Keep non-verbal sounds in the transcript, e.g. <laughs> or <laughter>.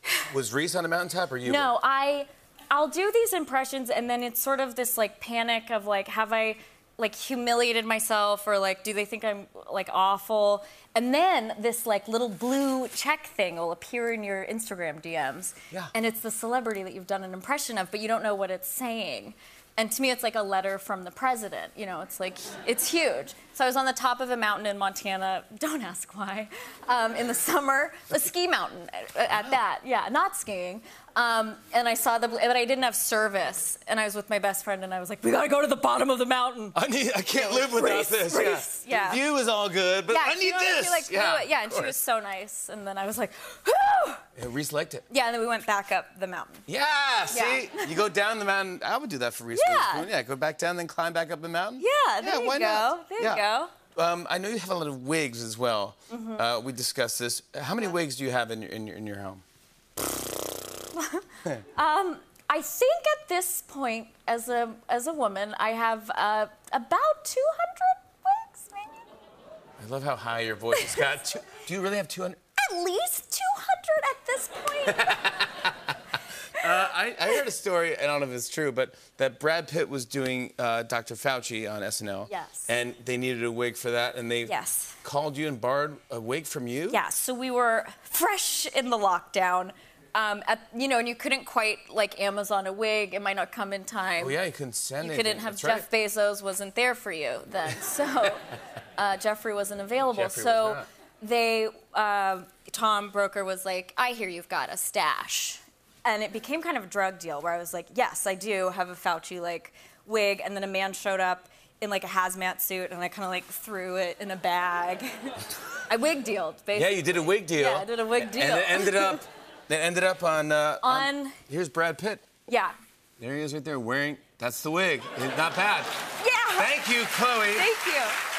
was Reese on a mountaintop or you? were? No, I I'll do these impressions and then it's sort of this like panic of like have I like humiliated myself or like do they think I'm like awful? And then this like little blue check thing will appear in your Instagram DMs. Yeah. And it's the celebrity that you've done an impression of, but you don't know what it's saying. And to me, it's like a letter from the president. You know, it's like, it's huge. So I was on the top of a mountain in Montana, don't ask why, um, in the summer, a ski mountain at, at that. Yeah, not skiing. Um, and I saw the, but I didn't have service. And I was with my best friend, and I was like, we gotta go to the bottom of the mountain. I need. I can't live without Reese, this. Reese, yeah. The view is all good, but I she need was- this. She like, yeah, yeah and of she was course. so nice. And then I was like, whoo! Yeah, Reese liked it. Yeah, and then we went back up the mountain. Yeah. See, Yeah. you go down the mountain. I would do that for Reese. Yeah. Witherspoon. Yeah. Go back down, then climb back up the mountain. Yeah, there you why go. not? There you Yeah. go. Mm-hmm. Um, I know you have a lot of wigs as well. Uh, we discussed this. How many wigs do you have in your in your, in your home? Um, I think at this point, as a as a woman, I have uh, about 200 wigs, maybe I love how high your voice has got. <laughs> Two- do you really have 200? at least 200 at this point. I, I heard a story, I don't know if it's true, but that Brad Pitt was doing uh, Dr. Fauci on SNL. Yes. And they needed a wig for that, and they Yes. called you and borrowed a wig from you. <laughs> yeah, so we were fresh in the lockdown. Um, at, you know, and you couldn't quite like Amazon a wig. It might not come in time. Oh yeah, you couldn't send You anything. couldn't That's have Jeff right. Bezos wasn't there for you <laughs> then, so uh, Jeffrey wasn't available. Jeffrey was so not. they, uh, Tom Broker was like, "I hear you've got a stash," and it became kind of a drug deal where I was like, "Yes, I do have a Fauci like wig," and then a man showed up in like a hazmat suit, and I kind of like threw it in <laughs> a bag. I wig dealed Yeah, basically. you did a wig deal. Yeah, I did a wig deal. And it ended up, it ended up on. Uh, On- Here's Brad Pitt. <laughs> Yeah. There he is, right there, wearing. That's the wig. It's not bad. Yeah. Thank you, Chloe. Thank you.